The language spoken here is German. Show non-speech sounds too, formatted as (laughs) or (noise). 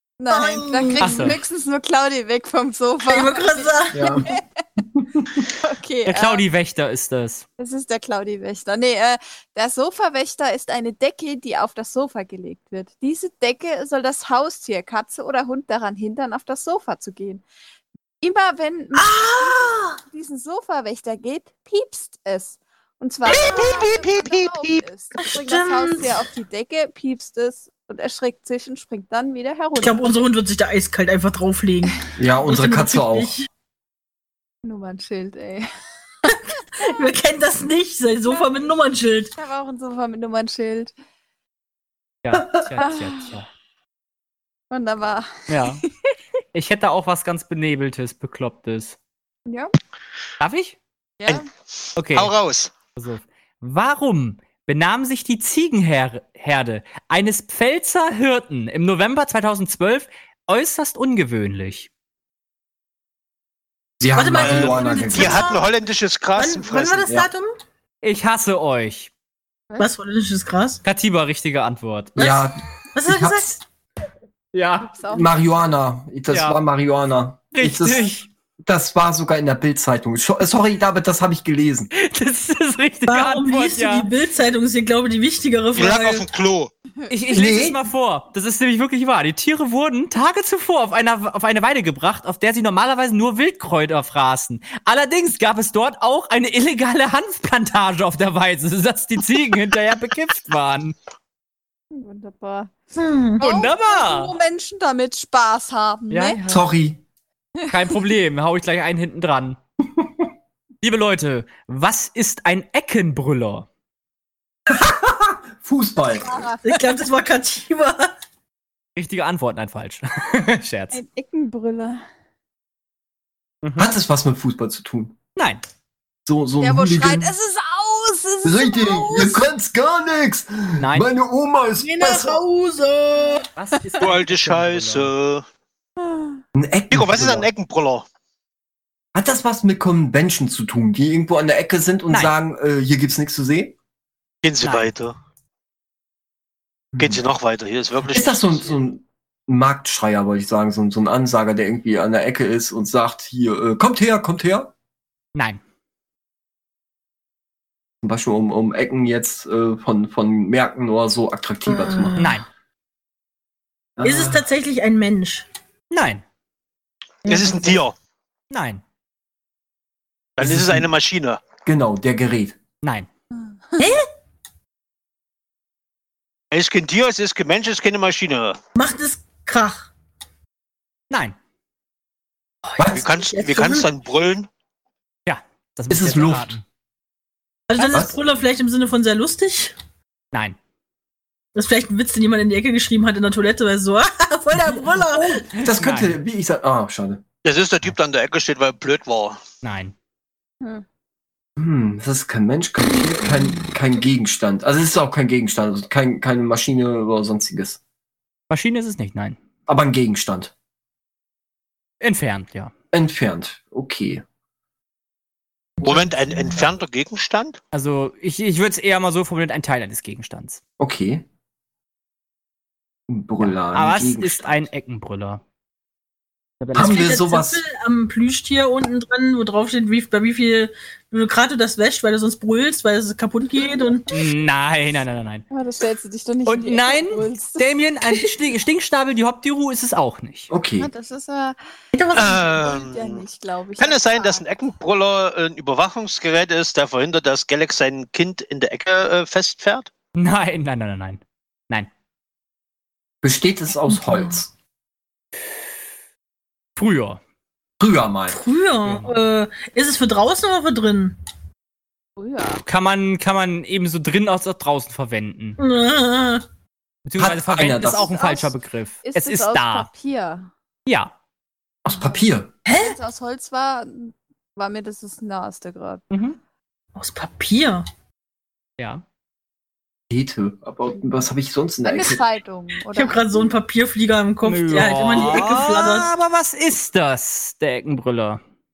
Nein, dann Nein. kriegst Ach du so. höchstens nur Claudi weg vom Ich (laughs) Sofa. wollte gerade sagen. Ja. Okay, Der Claudi-Wächter ist das. äh, das ist der Claudi-Wächter. Nee, äh, der Sofawächter ist eine Decke, die auf das Sofa gelegt wird. Diese Decke soll das Haustier, Katze oder Hund daran hindern, auf das Sofa zu gehen. Immer wenn man Ah! auf diesen Sofawächter geht, piepst es. Und zwar piep, piep, piep, piep. Bringt das Stimmt. Haustier auf die Decke, piepst es und erschreckt sich und springt dann wieder herunter. Ich glaube, unser Hund wird sich da eiskalt einfach drauflegen. ja, unsere Definitiv Katze auch. nicht. Nummernschild, ey. Wir kennen das nicht, sein Sofa mit Nummernschild. Ich habe auch ein Sofa mit Nummernschild. (laughs) Ja, tja, tja, tja. Wunderbar. (laughs) Ja. Ich hätte auch was ganz Benebeltes, Beklopptes. Ja. Darf ich? ja. Okay. Hau raus. Pass auf. Warum benahm sich die Ziegenherde eines Pfälzer Hirten im November 2012 äußerst ungewöhnlich? Sie Warte haben mal, mal Luana äh, gekriegt. Wir hatten holländisches Gras Wann, zum wann war Fressen. das ja. Datum? Ich hasse euch. Was, holländisches Gras? Katiba, richtige Antwort. Ja, Was hast du Ich hab's- gesagt? Ja, Ist auch Marihuana. Das Ja. war Marihuana. Ich- richtig. (laughs) Das, das war sogar in der Bildzeitung. So- Sorry, David, das habe ich gelesen. Das ist das richtige Warum Antwort, liest du ja. die Bildzeitung? Ist hier, glaube ich, die wichtigere Die lag auf Frage. dem Klo. Ich, ich lese Nee. es mal vor. Das ist nämlich wirklich wahr. Die Tiere wurden Tage zuvor auf, einer, auf eine Weide gebracht, auf der sie normalerweise nur Wildkräuter fraßen. Allerdings gab es dort auch eine illegale Hanfplantage auf der Weide, sodass die Ziegen (laughs) hinterher bekifft waren. Wunderbar. Hm. Wunderbar. Wo Menschen damit Spaß haben, Ja, ne? ja. Sorry. Kein Problem, hau ich gleich einen hinten (laughs) dran. Liebe Leute, was ist ein Eckenbrüller? Fußball. Ich glaube, das war Katiba. Richtige Antwort, nein, falsch. (laughs) Scherz. Ein Eckenbrille. Hat es was mit Fußball zu tun? Nein. So, so Der, ein wo schreit, Hooligan. es ist aus, es ist Richtig, aus. ihr könnt gar nichts. Nein. Meine Oma ist Geh nach besser. Hause. Was ist Du ein alte Eckenbrüller? Scheiße. Ein Ecken Nico, was ist Genau. ein Eckenbrüller? Hat das was mit Convention zu tun, die irgendwo an der Ecke sind und Nein. sagen, äh, hier gibt's nichts zu sehen? Gehen Sie Nein. weiter. Gehen Sie noch weiter. Hier ist wirklich. Ist das so ein, so ein Marktschreier, wollte ich sagen, so ein, so ein Ansager, der irgendwie an der Ecke ist und sagt, hier, äh, kommt her, kommt her? Nein. Zum Beispiel um, um Ecken jetzt äh, von, von Märkten oder so attraktiver zu machen. Nein. Ist es das? tatsächlich ein Mensch? Nein. Es ist ein Tier. Nein. Dann Es ist ist es ein- eine Maschine. Genau, der Gerät. Nein. Es ist kein Tier, es ist kein Mensch, es ist keine Maschine. Macht es Krach? Nein. Wie Was? kannst jetzt wie kannst du schon- dann brüllen? Das Ist müsst es ihr Luft? erraten. Also dann Was? ist Brüller vielleicht im Sinne von sehr lustig. Nein. Das ist vielleicht ein Witz, den jemand in die Ecke geschrieben hat in der Toilette, weil so, (laughs) ah, voll der Brüller. Das könnte, Nein. wie ich sag, ah, schade. Das ist der Typ, der an der Ecke steht, weil er blöd war. Nein. Hm, das ist kein Mensch, kein Tier, kein, kein Gegenstand. Also es ist auch kein Gegenstand, also kein, keine Maschine oder sonstiges. Maschine ist es nicht, nein. Aber ein Gegenstand. Entfernt, ja. Entfernt. Okay. Moment, ein entfernter Gegenstand? Also ich, ich würde es eher mal so formulieren, ein Teil eines Gegenstands. Okay. Ein Brüller. ein Aber was Gegenstand. ist ein Eckenbrüller? Ich hab ja Haben letztes- wir Der sowas- Zippel Am Plüschtier unten dran, wo drauf steht, wie, bei wie viel Bürokrat du das wäscht, weil du sonst brüllst, weil es kaputt geht und Nein, nein, nein, nein, nein. Ja, Ah, das stellst du dich doch nicht Und in die Ecke, nein. du willst. Damien, ein Sti- Stinkschnabel, die Hoptiru ist es auch nicht. Ja, Okay. das ist äh, ja Ähm, nicht, glaube ich. kann es sein, dass ein Eckenbrüller ein Überwachungsgerät ist, der verhindert, dass Galax sein Kind in der Ecke äh, festfährt? Nein, nein, nein, nein, nein. Besteht es aus Holz? Früher. Früher mal. früher. Äh, ist es für draußen oder für drin? Früher. Kann man, kann man ebenso drin als auch draußen verwenden. Äh, Beziehungsweise Hat einer verwenden das? ist auch ein falscher Aus- Begriff. Ist es es ist aus da. Papier? Ja. Aus Papier. Wenn es aus Holz war, war mir das das naheste gerade. Mhm. aus Papier. Ja. Käthe. Aber was habe ich sonst in der Eine Ecke? Zeitung. Oder Ich habe gerade so einen Papierflieger im Kopf, der halt immer in die Ecke flattert. Ah, Aber was ist das, der Eckenbrüller?